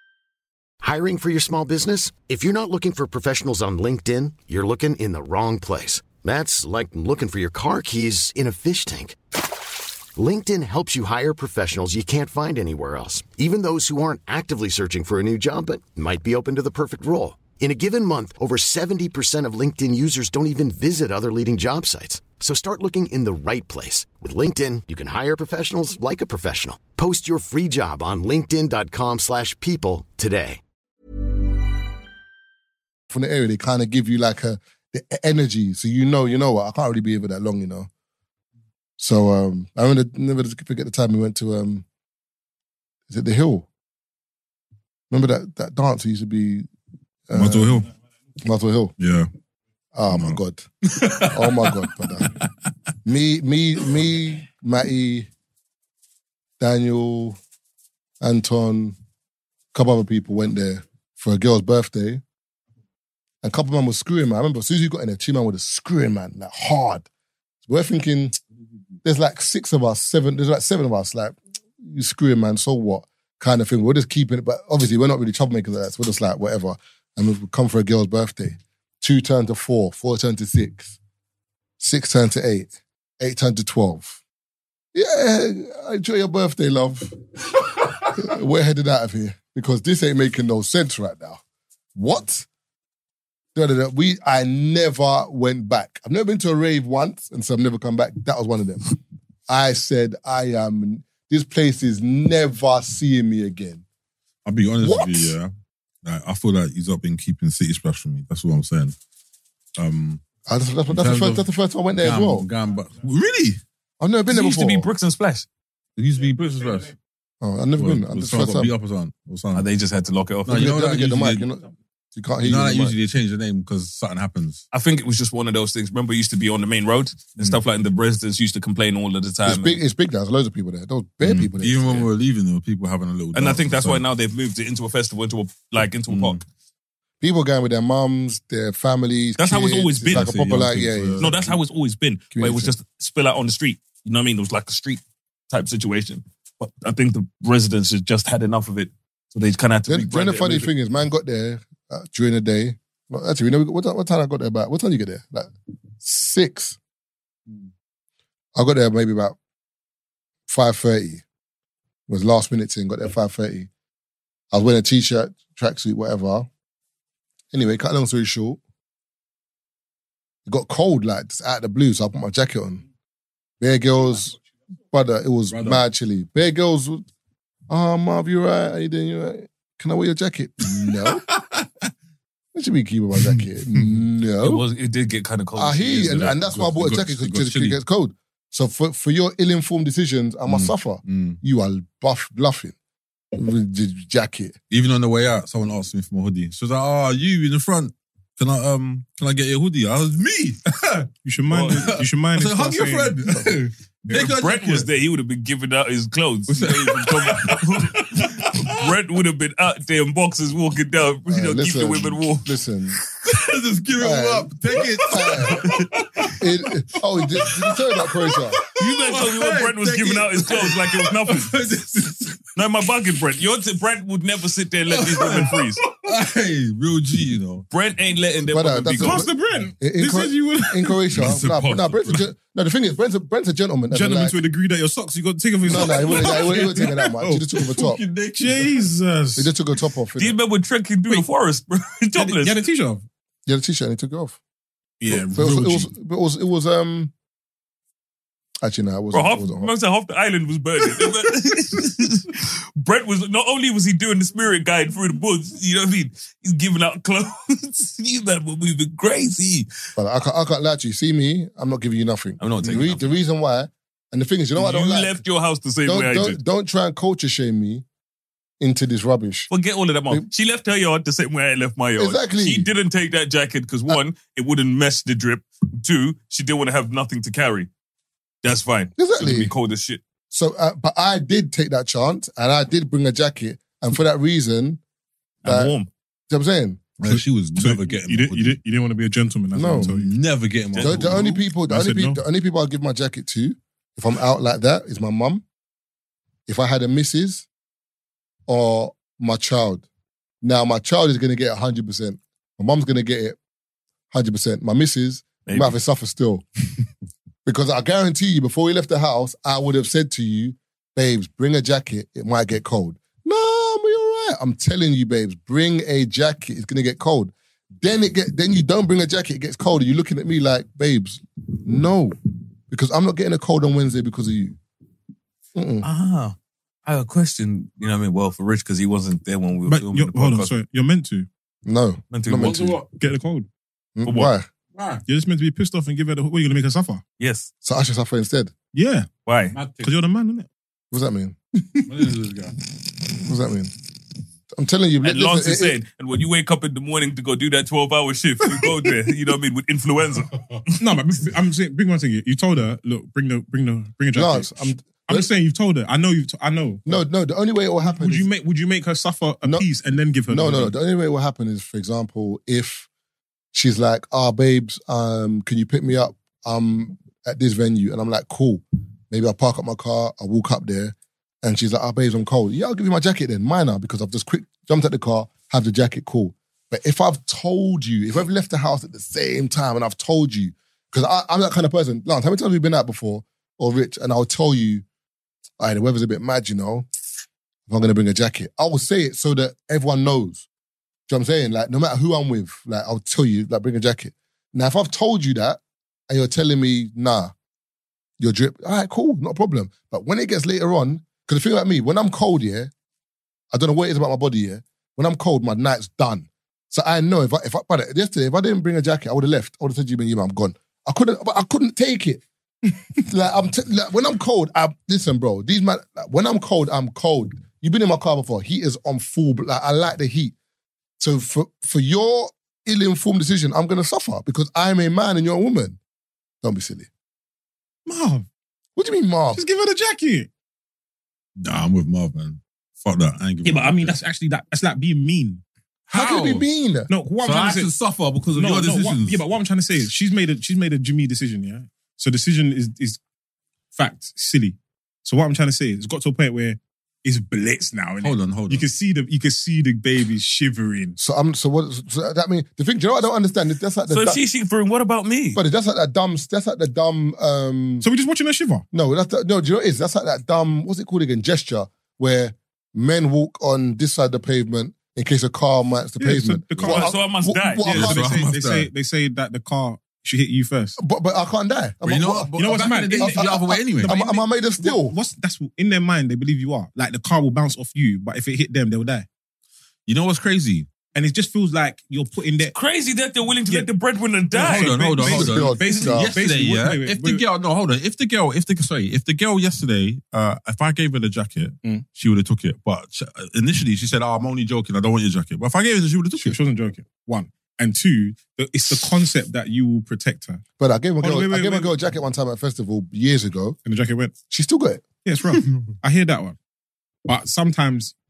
Hiring for your small business? If you're not looking for professionals on LinkedIn, you're looking in the wrong place. That's like looking for your car keys in a fish tank. LinkedIn helps you hire professionals you can't find anywhere else, even those who aren't actively searching for a new job but might be open to the perfect role. In a given month, over 70% of LinkedIn users don't even visit other leading job sites. So start looking in the right place. With LinkedIn, you can hire professionals like a professional. Post your free job on linkedin.com/people slash people today. from the area, they kind of give you like a the e- energy. So you know, you know what, I can't really be here for that long, you know. So um I remember never forget the time we went to um is it the hill? Remember that that dance used to be uh, Muswell Hill. Muswell Hill. Yeah. Oh my god. oh my god, brother. Me, me, me, Matty, Daniel, Anton, a couple other people went there for a girl's birthday. A couple of man was screwing man. I remember as soon as you got in there, two man were just screwing man, like hard. So we're thinking, there's like six of us, seven, there's like seven of us, like, you screwing man, so what? Kind of thing. We're just keeping it, but obviously we're not really troublemakers like that. So we're just like, whatever. And we've come for a girl's birthday. Two turned to four, four turned to six six turned to eight, eight turned to 12. Yeah, enjoy your birthday, love. We're headed out of here because this ain't making no sense right now. What? Da, da, da. We, I never went back. I've never been to a rave once, and so I've never come back. That was one of them. I said, I am, this place is never seeing me again. I'll be honest What? with you, yeah. Like, I feel like he's not been keeping City Splash from me. That's what I'm saying. Um, I- Uh, that's, that's- that's the terms first, of- that's the first time I went there as Gam- well. Gamba- really? I've um, never been It there used to before. be Brooks and Splash. It used to be British Splash. oh, I've never Well, been. well, That's the someone first got time. beat up or something. Or something. And they just had to lock it off. No, you know Don't that get the usually- mic. You're not- You can't hear you know you. that in the mic. usually they change the name because something happens. I think it was just one of those things. Remember, it used to be on the main road and stuff like. And the residents used to complain all of the time. It's big. It's big now. There's loads of people there. There was bare people there. Mm, Even when we were leaving, there were people having a little. and I dance think that's why something. now they've moved it into a festival, into a like into a park. people going with their mums, their families. That's how it's kids. always been. Like a It's a proper, young like thing yeah. for- yeah. No, that's how it's always been. But it was Community. just spill out on the street. You know what I mean? It was like a street type situation. But I think the residents had just had enough of it, so they kind of had to. Then, then rebrand the it funny and move it. thing is, man got there uh, during the day. Well, actually, we know we got- what, time- what time I got there. About what time you get there? Like six. I got there maybe about five thirty. Was last minute thing. Got there five thirty. I was wearing a t-shirt, tracksuit, whatever. Anyway, cut a long story short, it got cold like just out of the blue, so I put my jacket on. Bear girls, brother, it was Brother. mad chilly. Bear girls, oh Marv, you right? How you doing? You right? Can I wear your jacket? No. What should we keep my jacket? It no. was. It did get kind of cold. I hear you, Ah, and, and that's why I It bought a got- jacket it got because it chilly. gets cold. So for, for your ill-informed decisions, I must Mm. suffer. Mm. You are buff, bluffing. With the jacket. Even on the way out, someone asked me for my hoodie. She was like, "Oh, you in the front? Can I um? Can I get your hoodie?" I was me. You should mind. Well, it. You should mind. I it. said, "Hug Start your saying- friend." Take your If Brett jacket. was there, he would have been giving out his clothes. You know, even from- Brett would have been out there in boxes walking down, you Uh, know, keep the women warm. Listen. Just give it Hey. up. Take it. Uh, it, oh, did, did you tell you about Croatia? You guys told me when Brett was Take giving it. out his clothes like it was nothing. No, my bucket, Brett. Your t- Brett would never sit there and let these women freeze. hey, real G, you know. Brent ain't letting them Brother, women be uh, that's a- gone. Cost Pastor Brent. In, in They Cro- said you were in Croatia. That's Nah, impossible, nah, Brent's a, gen- no, the thing is, Brent's a, Brent's a gentleman. and gentlemen like- to a degree that your socks you got to take off your No, socks. no, he wouldn't, he wouldn't, he wouldn't take it that much. He just took off the top. He Jesus. just took her top off. These innit? men were trekking through the forest, bro. Yeah, the- Topless. yeah, the t-shirt. off. He had a t-shirt and he took it off. But it Yeah, was, real it was, G. but it was, it was, um, actually, no, it Bro, wasn't. half, it wasn't man said half the island was burning. Brett was not only was he doing the spirit guide through the woods, you know what I mean? He's giving out clothes. you men were moving crazy. But I can't, I can't lie to you. See me, I'm not giving you nothing. I'm not The, taking re- nothing. the reason why, and the thing is, you know what I you don't like? left your house the same way Don't, I don't, did. don't try and culture shame me into this rubbish. Forget all of that, mom. She left her yard the same way I left my yard. Exactly. Uh, She didn't take that jacket because one, it wouldn't mess the drip. Two, she didn't want to have nothing to carry. That's fine. It's gonna Exactly. be cold as shit. So, uh, but I did take that chance and I did bring a jacket. And for that reason, And Uh, warm. do you know what I'm saying? Man, she was So never getting you, my didn't, you, hoodie. didn't, you didn't want to be a gentleman. That's No. what I'm telling you. Never getting my The, the hoodie. only people, the I only said people, no. the only people I give my jacket to If I'm out like that, it's my mum. If I had a missus or my child. Now, my child is going to get 100%. My mum's going to get it 100%. My missus Maybe. might have to suffer still. because I guarantee you, before we left the house, I would have said to you, babes, bring a jacket. It might get cold. No, I'm all right. I'm telling you, babes, bring a jacket. It's going to get cold. Then it get then you don't bring a jacket, it gets cold. And you're looking at me like, babes, no. Because I'm not getting a cold on Wednesday because of you. Mm-mm. Ah, I have a question. You know what I mean? Well, for Rich because he wasn't there when we were But filming you're, the hold on, podcast. sorry. You're meant to No. Meant to- Not meant meant to. to- get the cold. Mm, what? Why? You're just meant to be pissed off and give her the. What, you're going to make her suffer? Yes. So I should suffer instead. Yeah, Why? because you're the man, innit? What does that mean? What does that mean? I'm telling you. And listen, Lance it- is it- saying, and when you wake up in the morning to go do that 12 hour shift, you go there, you know what I mean, with influenza. No, but I'm saying, big one thing. You told her, look, bring the, bring the, bring a jacket. Lance, I'm, I'm just saying, you've told her. I know you've. T- I know. no, no. The only way it will happen. Would is- you make? Would you make her suffer a No. piece and then give her? No, the no, no. money? The only way it will happen is, for example, if she's like, "Ah, babes, um, can you pick me up? I'm at this venue," and I'm like, "Cool." Maybe I park up my car. I walk up there, and she's like, "Ah, babes, I'm cold." Yeah, I'll give you my jacket then, minor, because I've just quick jumped at the car, have the jacket, cool. But if I've told you, if I've left the house at the same time, and I've told you, because I'm that kind of person. Lance, how many times have you been out before, or Rich? And I'll tell you, all right, the weather's a bit mad, you know. If I'm gonna bring a jacket, I will say it so that everyone knows. Do you know what I'm saying? Like, no matter who I'm with, like, I'll tell you, like, bring a jacket. Now, if I've told you that and you're telling me, nah, you're drip, all right, cool, not a problem. But when it gets later on, because the thing about me, when I'm cold, yeah, I don't know what it is about my body, yeah, when I'm cold, my night's done. So I know if I, if I, but yesterday, if I didn't bring a jacket, I would have left. I would have said, you mean, you man, I'm gone. I couldn't, but I couldn't take it. like, I'm, t- like, when I'm cold, I, listen, bro, these man, like, when I'm cold, I'm cold. You've been in my car before. Heat is on full, but like, I like the heat. So for for your ill-informed decision, I'm gonna suffer because I'm a man and you're a woman. Don't be silly. Marv, What do you mean, Marv? just give her the jacket. Nah, I'm with Marv, man. Fuck that. I ain't giving Yeah, but her I mean, that. that's actually that. That's like being mean. How, can it be mean? No, what So I'm I trying to should say. suffer because of No, your no, decisions. what, yeah, but what I'm trying to say is she's made a she's made a Jimmy decision. Yeah, so decision is is fact silly. So what I'm trying to say is it's got to a point where it's blitz now. innit? hold on, hold on. You can see the you can see the baby shivering. So I'm so what so that mean the thing, do you know what I don't understand? That's like the So du- if she's shivering, what about me? buddy, that's like that dumb that's like the dumb um So we're just watching her shiver. no, that's the, no, do you know what it is? That's like that dumb, what's it called again? Gesture where men walk on this side of the pavement in case a car marks the Yeah, so pavement. the car- What so I must what- die. what I Yeah, so can't- they, so say, I'm they after. say they say that the car should hit you first. uh, but, but I can't die. But you know what? am, But You know what's back mad? in the day, I- you the other way anyway. I, am I made of steel? What- what's that's in their mind? They believe you are like the car will bounce off you, but if it hit them, they'll die. You know what's crazy? And it just feels like you're putting their Crazy that they're willing to Yeah. let the breadwinner die. Hold on, hold on, hold on. God, basically, God. yesterday, basically, yeah. wait, wait, if wait. the girl, no, hold on. If the girl, if the sorry, if the girl yesterday, uh, if I gave her the jacket, Mm. she would have took it. But she, initially, she said, "Oh, I'm only joking. I don't want your jacket." But if I gave her, she would have took She, it. she wasn't joking. One and two, the- it's the concept that you will protect her, But I gave my Hold on, girl, wait, I wait, gave my wait. girl a jacket one time at a festival years ago. and the jacket went. She still got it. Yeah, it's rough. I hear that one, but sometimes